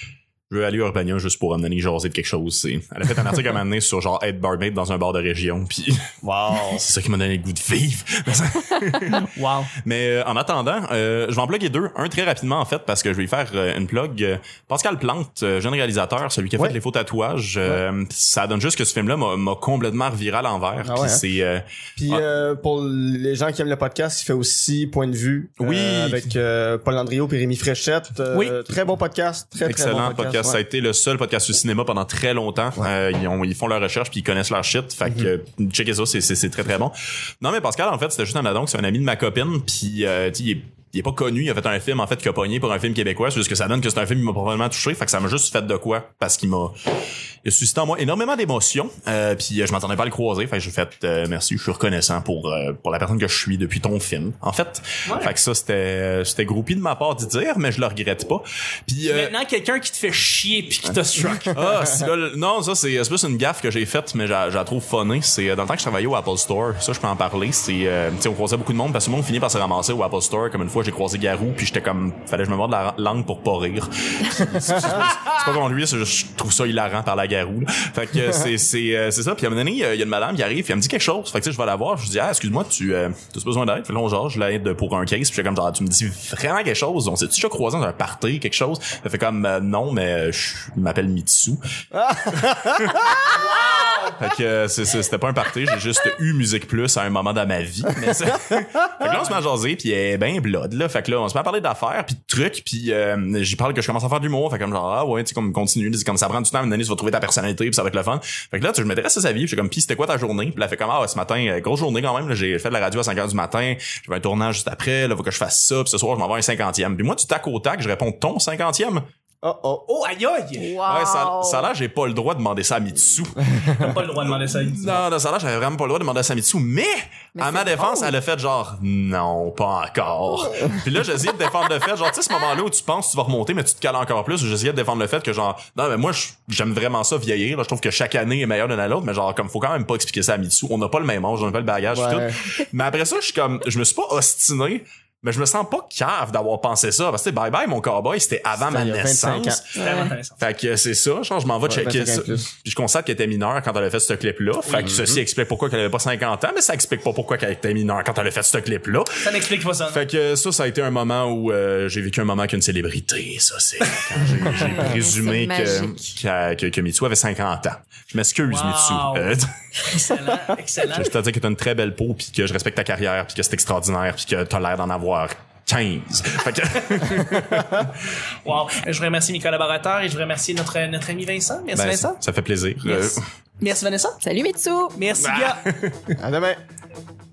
Je veux aller à Urbania juste pour amener jaser de quelque chose. c'est- Elle a fait un article à un moment donné sur genre être barmaid dans un bar de région, puis Wow. c'est ça qui m'a donné le goût de vivre. Wow. Mais euh, en attendant, euh, je vais en plugger deux. Un très rapidement, en fait, parce que je vais lui faire euh, une plug. Euh, Pascal Plante, euh, jeune réalisateur, celui qui a Ouais. fait les faux tatouages, euh, ça donne juste que ce film-là m'a m'a complètement reviré à l'envers. Ah puis ouais, hein? c'est... euh, Puis Ouais. euh, pour les gens qui aiment le podcast, il fait aussi Point de vue euh, Oui. avec euh, Paul Landriot et Rémi Fréchette. Euh, Oui. Très bon podcast, très Excellent très bon podcast. Ça a été le seul podcast sur le cinéma pendant très longtemps. Euh, ils, ont- ils font leur recherche puis ils connaissent leur shit. Fait que Mhm. euh, checkez ça, c'est- c'est c'est très très bon. Non mais Pascal, en fait, c'était juste un adon, c'est un ami de ma copine. Puis euh, tu sais, il est il est pas connu, il a fait un film en fait qui a pogné pour un film québécois, c'est juste que ça donne que c'est un film qui m'a probablement touché, fait que ça m'a juste fait de quoi parce qu'il m'a il a suscité en moi énormément d'émotions, euh, puis euh, je m'attendais pas à le croiser, fait que j'ai fait euh, merci, je suis reconnaissant pour euh, pour la personne que je suis depuis ton film. En fait, fait que ça c'était euh, c'était groupie de ma part d'y dire, mais je le regrette pas. Puis euh, Maintenant, quelqu'un qui te fait chier puis qui t'a struck. ah, c'est là, le- non, ça, c'est c'est plus une gaffe que j'ai faite, mais je la je la trouve funnée. C'est euh, dans le temps que je travaillais au Apple Store. Ça, je peux en parler. C'est, euh, tu sais, on croisait beaucoup de monde parce que le monde finit par se ramasser au Apple Store. Comme une fois, j'ai croisé Garou, puis j'étais comme, fallait que je me morde la langue pour pas rire. C'est pas contre lui, c'est juste, je trouve ça hilarant par la garou. là. Fait que euh, c'est c'est euh, c'est ça. Puis à un moment donné, il y a il y a une madame qui arrive, puis elle me dit quelque chose. Fait que tu sais, je vais la voir, je dis ah excuse-moi, tu euh, as besoin d'aide. Puis là on genre, je l'aide pour un case. Puis j'ai comme genre tu me dis vraiment quelque chose. On s'est déjà croisé dans un party quelque chose. Elle fait comme euh, non mais euh, je m'appelle Mitsu. Fait que euh, c'est- c'est- c'était pas un party, j'ai juste eu Musique Plus à un moment dans ma vie. Mais c'est- fait que là, on se met à jaser, puis elle est bien blood, là. Fait que là, on se met à parler d'affaires, puis de trucs, puis euh, j'y parle que je commence à faire de l'humour. Fait que comme genre, ah ouais, tu sais, comme continue, c'est comme ça prend du temps, à un moment donné, tu vas trouver ta personnalité, puis ça va être le fun. Fait que là, tu sais, je m'intéresse à sa vie, puis je suis comme, puis c'était quoi ta journée? Puis là, elle fait comme, ah, ouais, ce matin, euh, grosse journée quand même, là, j'ai fait de la radio à 5 heures du matin, j'avais un tournage juste après, là, faut que je fasse ça, puis ce soir, je m'en vais à un 50e. Puis moi, du tac au tac, je réponds ton 50e. Oh oh. Oh, aïe aïe! Wow. Ouais, ça, ça là, j'ai pas le droit de demander ça à Mitsu. T'as pas le droit de demander ça. Non, dans ça là, j'avais vraiment pas le droit de demander à Samitsu, mais, Mais à c'est ma défense, drôle. elle a fait genre non, pas encore. Puis là, j'essayais de défendre le fait, genre tu sais ce moment-là où tu penses que tu vas remonter mais tu te cales encore plus, j'essayais de défendre le fait que genre non mais moi je- j'aime vraiment ça vieillir, là, je trouve que chaque année est meilleure l'une à l'autre, mais genre comme faut quand même pas expliquer ça à Mitsu, on n'a pas le même âge, on n'a pas le bagage et Ouais. tout. Mais après ça, je suis comme je me suis pas ostiné mais je me sens pas cave d'avoir pensé ça parce que tu sais, bye bye mon cowboy c'était avant C'était ma il y a 25 naissance C'est vraiment intéressant. fait que c'est ça, genre je m'en vais Ouais, checker 25 ça. plus. Puis je constate qu'elle était mineure quand elle a fait ce clip-là. Fait que ceci explique pourquoi qu'elle avait pas 50 ans, mais ça explique pas pourquoi qu'elle était mineure quand elle a fait ce clip-là. Ça n'explique pas ça. Fait que ça, ça a été un moment où euh, j'ai vécu un moment qu'une célébrité. Ça, c'est quand j'ai- j'ai présumé C'est que, magique. qu'a- que, que Mitsu avait 50 ans. Je m'excuse, Wow. Mitsu. Euh, Excellent, excellent. je te dis que t'as une très belle peau, puis que je respecte ta carrière, puis que c'est extraordinaire, puis que t'as l'air d'en avoir 15. Fait que... Wow. Je voudrais remercier mes collaborateurs et je voudrais remercier notre, notre ami Vincent. Merci Ben, ça, Vincent. ça fait plaisir. Merci. Euh, Merci Vanessa. Salut Mitsu! Merci Ah. gars. À demain.